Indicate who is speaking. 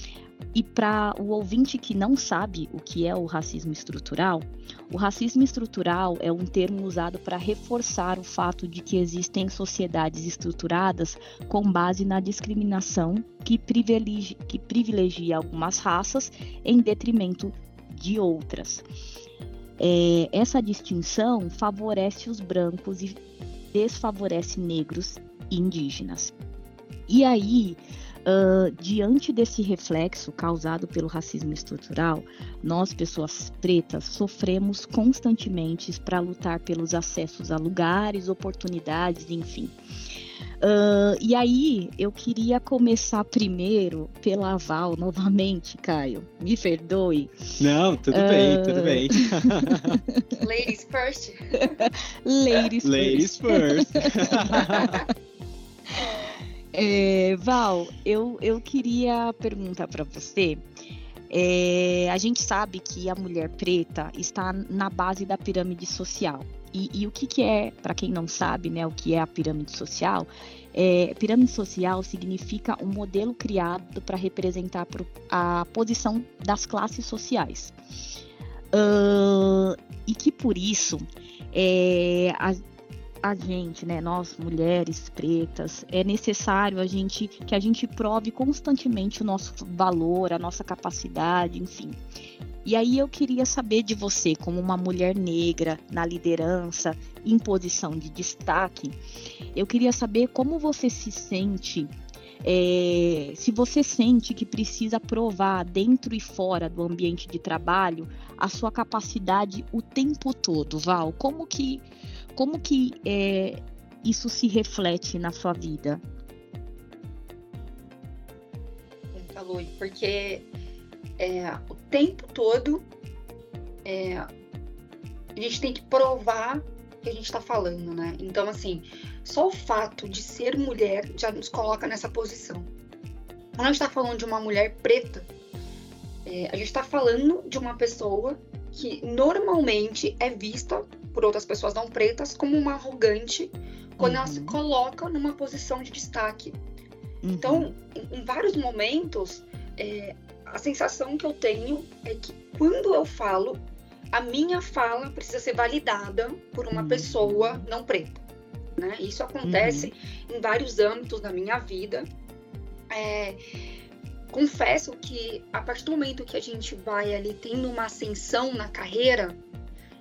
Speaker 1: E para o ouvinte que não sabe o que é o racismo estrutural, o racismo estrutural é um termo usado para reforçar o fato de que existem sociedades estruturadas com base na discriminação que privilegia, que privilegia algumas raças em detrimento de outras. É, essa distinção favorece os brancos e desfavorece negros e indígenas. E aí, uh, diante desse reflexo causado pelo racismo estrutural, nós, pessoas pretas, sofremos constantemente para lutar pelos acessos a lugares, oportunidades, enfim. Uh, e aí, eu queria começar primeiro pela Val, novamente, Caio. Me perdoe.
Speaker 2: Não, tudo uh... bem, tudo bem.
Speaker 3: Ladies first.
Speaker 1: Ladies,
Speaker 2: Ladies first.
Speaker 1: é, Val, eu, eu queria perguntar para você. É, a gente sabe que a mulher preta está na base da pirâmide social. E, e o que, que é, para quem não sabe, né, o que é a pirâmide social? É, pirâmide social significa um modelo criado para representar a posição das classes sociais. Uh, e que por isso é, a, a gente, né, nós mulheres pretas, é necessário a gente que a gente prove constantemente o nosso valor, a nossa capacidade, enfim. E aí eu queria saber de você, como uma mulher negra na liderança, em posição de destaque, eu queria saber como você se sente, é, se você sente que precisa provar dentro e fora do ambiente de trabalho a sua capacidade o tempo todo, Val. Como que, como que é, isso se reflete na sua vida?
Speaker 3: Falou, porque é, o tempo todo é, a gente tem que provar que a gente está falando, né? Então, assim, só o fato de ser mulher já nos coloca nessa posição. Quando a gente está falando de uma mulher preta, é, a gente está falando de uma pessoa que normalmente é vista por outras pessoas não pretas como uma arrogante quando uhum. ela se uhum. coloca numa posição de destaque. Uhum. Então, em, em, vários momentos, é, a sensação que eu tenho é que quando eu falo, a minha fala precisa ser validada por uma uhum. pessoa não preta. Né? Isso acontece uhum. em vários âmbitos da minha vida. É, confesso que a partir do momento que a gente vai ali tendo uma ascensão na carreira,